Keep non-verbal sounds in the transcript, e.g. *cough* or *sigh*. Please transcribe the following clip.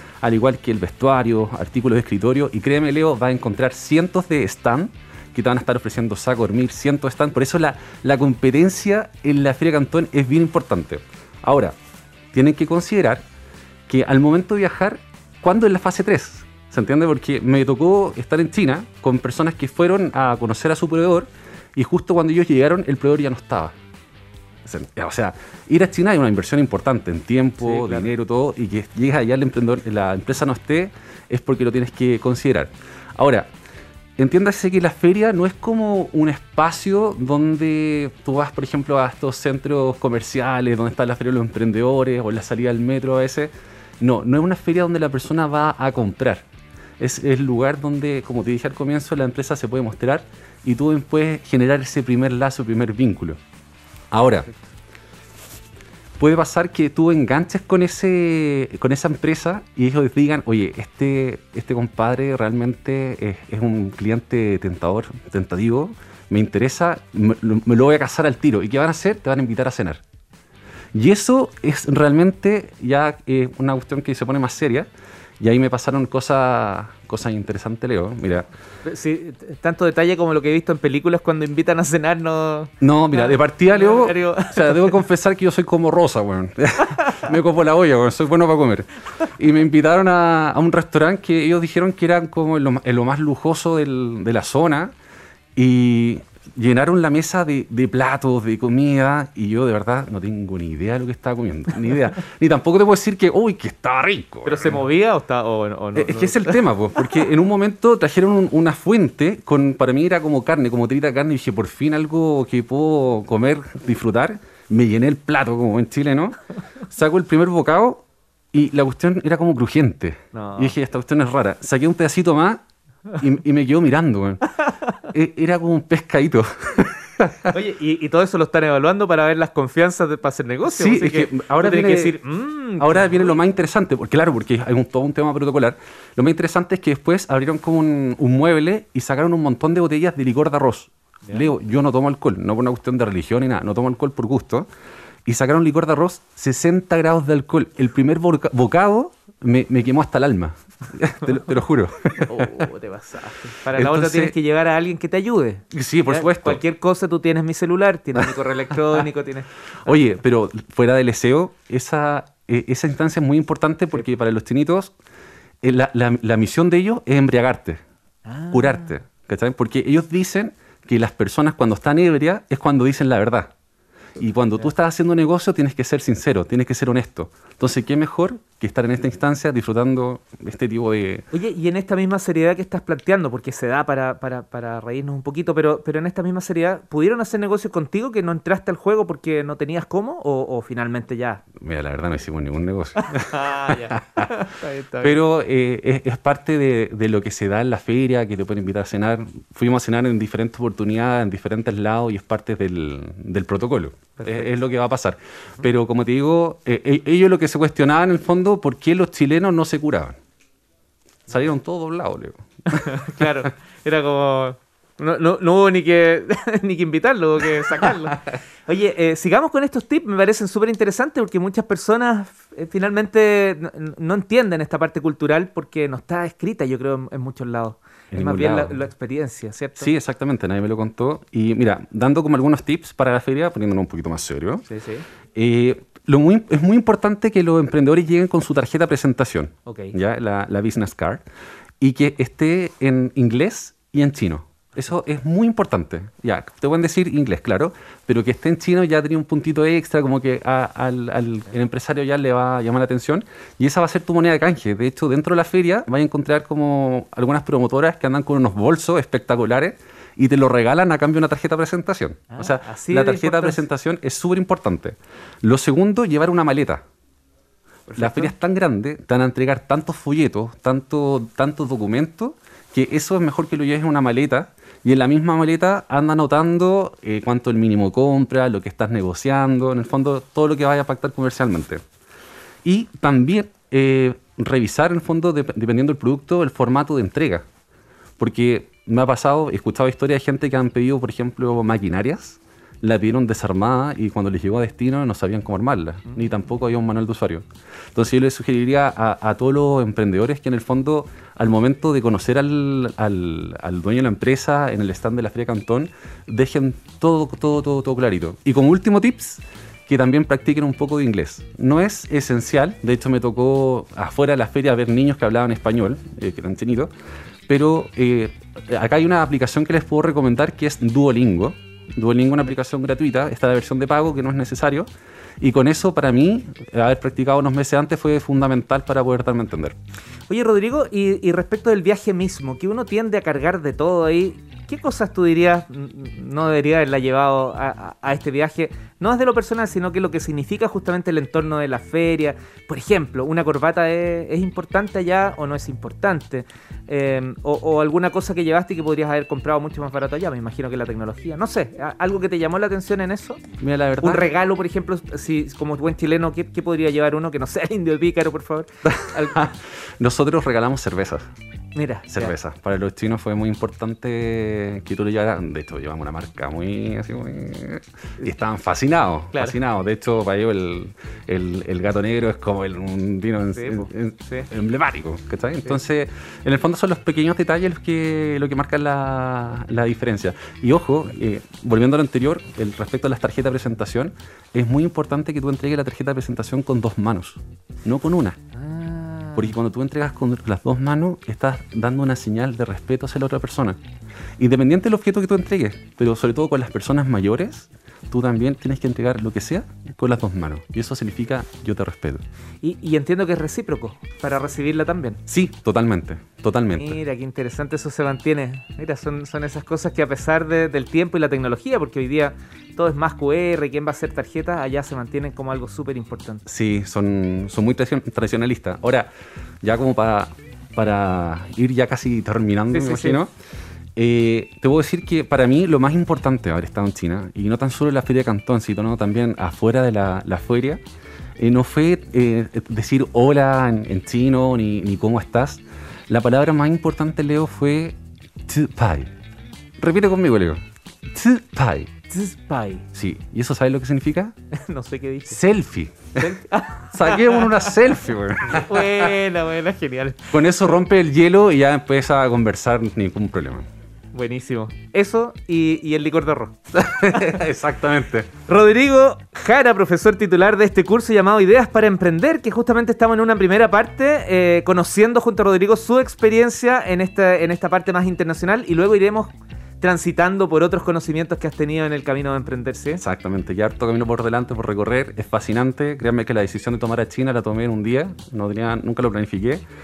Al igual que el vestuario, artículos de escritorio y créeme Leo, va a encontrar cientos de stand que te van a estar ofreciendo saco dormir, cientos de stand. Por eso la, la competencia en la Feria Cantón es bien importante. Ahora, tienen que considerar que al momento de viajar, ¿cuándo es la fase 3? ¿Se entiende? Porque me tocó estar en China con personas que fueron a conocer a su proveedor y justo cuando ellos llegaron el proveedor ya no estaba. O sea, ir a China es una inversión importante en tiempo, Sí, claro. dinero, todo, y que llegues allá el emprendedor, la empresa no esté, es porque lo tienes que considerar. Ahora, entiéndase que la feria no es como un espacio donde tú vas, por ejemplo, a estos centros comerciales, donde está la feria de los emprendedores o la salida del metro a veces. No, no es una feria donde la persona va a comprar. Es el lugar donde, como te dije al comienzo, la empresa se puede mostrar y tú puedes generar ese primer lazo, primer vínculo. Ahora, puede pasar que tú enganches con ese con esa empresa y ellos digan, oye, este, este compadre realmente es, un cliente tentador, tentativo, me interesa, me, lo- voy a casar al tiro. ¿Y qué van a hacer? Te van a invitar a cenar. Y eso es realmente ya eh, una cuestión que se pone más seria. Y ahí me pasaron cosas cosas interesantes, Leo. Mira, Sí, tanto detalle como lo que he visto en películas cuando invitan a cenar, no... No, mira, de partida, Leo, No, o sea, debo confesar que yo soy como Rosa, weón. *laughs* me copo la olla, weón, soy bueno para comer. Y me invitaron a, a un restaurante que ellos dijeron que era como en lo, en lo más lujoso del- de la zona y llenaron la mesa de, de platos, de comida y yo de verdad no tengo ni idea de lo que estaba comiendo, ni idea. *laughs* Ni tampoco te puedo decir que, uy, que estaba rico. ¿Pero se movía o, está, o, o no? Eh, Es que es el tema, pues, porque en un momento trajeron un- una fuente con, para mí era como carne, como tirita de carne, y dije, por fin algo que puedo comer, disfrutar. Me llené el plato, como en Chile, ¿no? Saco el primer bocado y la cuestión era como crujiente. No. Y dije, esta cuestión es rara. Saqué un pedacito más y, y me quedo mirando, weón. E- Era como un pescadito. Oye, y, todo eso lo están evaluando para ver las confianzas de, para hacer negocio. Sí, es que, ahora viene, que decir, mm, ahora viene lo más interesante, porque claro, porque hay todo un tema protocolar. Lo más interesante es que después abrieron como un, mueble y sacaron un montón de botellas de licor de arroz. Leo, yo no tomo alcohol, no por una cuestión de religión ni nada, no tomo alcohol por gusto. Y sacaron licor de arroz, 60 grados de alcohol. El primer bocado me, me quemó hasta el alma. Te, lo, juro. Oh, te pasaste. Para la otra tienes que llevar a alguien que te ayude. Sí, por supuesto. Cualquier cosa, tú tienes mi celular, tienes mi correo electrónico, tienes... Oye, pero fuera del SEO, esa, e, esa instancia es muy importante porque para los chinitos, eh, la, la, misión de ellos es embriagarte, ah. curarte. Porque ellos dicen que las personas cuando están ebrias es cuando dicen la verdad. Y cuando tú estás haciendo negocio tienes que ser sincero, tienes que ser honesto. Entonces, ¿qué mejor que estar en esta instancia disfrutando este tipo de... Oye, y en esta misma seriedad que estás planteando, porque se da para, para, para reírnos un poquito, pero, pero en esta misma seriedad, ¿pudieron hacer negocios contigo que no entraste al juego porque no tenías cómo o, finalmente ya? Mira, la verdad no hicimos ningún negocio. *laughs* ah. Pero eh, es, parte de, de, lo que se da en la feria, que te pueden invitar a cenar. Fuimos a cenar en diferentes oportunidades, en diferentes lados y es parte del, del protocolo. Es, lo que va a pasar. Pero como te digo, eh, eh, ellos lo que se cuestionaban en el fondo por qué los chilenos no se curaban. Salieron todos doblados, Leo. *laughs* claro, era como... No, no, hubo ni que, *laughs* ni que invitarlo, hubo que sacarlo. *laughs* Oye, eh, sigamos con estos tips, me parecen súper interesantes porque muchas personas eh, finalmente no, entienden esta parte cultural porque no está escrita, yo creo, en, muchos lados. Es más bien la, experiencia, ¿cierto? Sí, exactamente, nadie me lo contó. Y mira, dando como algunos tips para la feria, poniéndonos un poquito más serio. Sí, sí. Eh, es muy importante que los emprendedores lleguen con su tarjeta de presentación, ¿ya? La, business card, y que esté en inglés y en chino. Eso es muy importante. Ya, te pueden decir inglés, claro, pero que esté en chino ya tiene un puntito extra, como que al, empresario ya le va a llamar la atención. Y esa va a ser tu moneda de canje. De hecho, dentro de la feria vas a encontrar como algunas promotoras que andan con unos bolsos espectaculares y te lo regalan a cambio de una tarjeta de presentación. o sea, ah, la tarjeta de presentación es súper importante. Lo segundo, llevar una maleta. La feria es tan grande, te van a entregar tantos folletos, tanto, tantos documentos, que eso es mejor que lo lleves en una maleta y en la misma maleta anda anotando eh, cuánto el mínimo compra, lo que estás negociando, en el fondo todo lo que vaya a pactar comercialmente. Y también eh, revisar en el fondo, dependiendo del producto, el formato de entrega. Porque me ha pasado, he escuchado historias de gente que han pedido, por ejemplo, maquinarias, la pidieron desarmada y cuando les llegó a destino no sabían cómo armarla, ni tampoco había un manual de usuario. Entonces yo les sugeriría a, todos los emprendedores que en el fondo, al momento de conocer al, al, dueño de la empresa en el stand de la Feria Cantón, dejen todo, todo, todo, todo clarito. Y como último tips, que también practiquen un poco de inglés. No es esencial, de hecho me tocó afuera de la feria ver niños que hablaban español, eh, que eran chinitos, pero eh, acá hay una aplicación que les puedo recomendar que es Duolingo. Duolingo es una aplicación gratuita, está la versión de pago que no es necesario. Y con eso, para mí, haber practicado unos meses antes fue fundamental para poder darme a entender. Oye, Rodrigo, y, y respecto del viaje mismo, que uno tiende a cargar de todo ahí, ¿Qué cosas tú dirías no debería haberla llevado a, este viaje? No es de lo personal, sino que lo que significa justamente el entorno de la feria. Por ejemplo, ¿una corbata es, importante allá o no es importante? Eh, o, alguna cosa que llevaste y que podrías haber comprado mucho más barato allá. Me imagino que la tecnología. No sé, ¿algo que te llamó la atención en eso? Mira, la verdad. Un regalo, por ejemplo, si como buen chileno, ¿qué, podría llevar uno que no sea el indio pícaro, por favor? *laughs* Nosotros regalamos cervezas. Mira. Cerveza. Para los chinos fue muy importante que tú lo llevaras. De hecho, llevamos una marca muy así, muy... Y estaban fascinados. Fascinados. De hecho, para ellos el, gato negro es como el, un vino emblemático. Entonces, en el fondo son los pequeños detalles los que, lo que marcan la, diferencia. Y ojo, eh, volviendo a lo anterior, el, respecto a las tarjetas de presentación, es muy importante que tú entregues la tarjeta de presentación con dos manos, no con una. Porque cuando tú entregas con las dos manos, estás dando una señal de respeto hacia la otra persona. Independiente del objeto que tú entregues, pero sobre todo con las personas mayores, tú también tienes que entregar lo que sea con las dos manos. Y eso significa yo te respeto. Y, entiendo que es recíproco, para recibirla también. Sí, totalmente, totalmente. Mira, qué interesante eso se mantiene. Mira, son, son esas cosas que a pesar del tiempo y la tecnología, porque hoy día todo es más QR, quién va a hacer tarjeta, allá se mantienen como algo súper importante. Sí, son, son muy tradicionalistas. Ahora, ya como para, para ir ya casi terminando, me imagino, Eh, te puedo decir que para mí lo más importante haber estado en China, y no tan solo en la feria de Cantón, sino también afuera de la, la feria, eh, no fue eh, decir hola en, en chino ni, ni, cómo estás. La palabra más importante, Leo, fue pai. Repite conmigo, Leo. pai. Pai. Sí, ¿y eso sabes lo que significa? *laughs* no sé qué dice. Selfie. *laughs* Saquemos una selfie, weón. *laughs* Buena, buena, genial. Con eso rompe el hielo y ya empieza a conversar ningún problema. Buenísimo. Eso y, y, el licor de arroz. *laughs* Exactamente. Rodrigo Jara, profesor titular de este curso llamado Ideas para Emprender, que justamente estamos en una primera parte, eh, conociendo junto a Rodrigo su experiencia en esta, en esta parte más internacional y luego iremos transitando por otros conocimientos que has tenido en el camino de emprender, ¿sí? Exactamente, ya harto camino por delante, por recorrer, es fascinante. Créanme que la decisión de tomar a China la tomé en un día, no tenía, nunca lo planifiqué,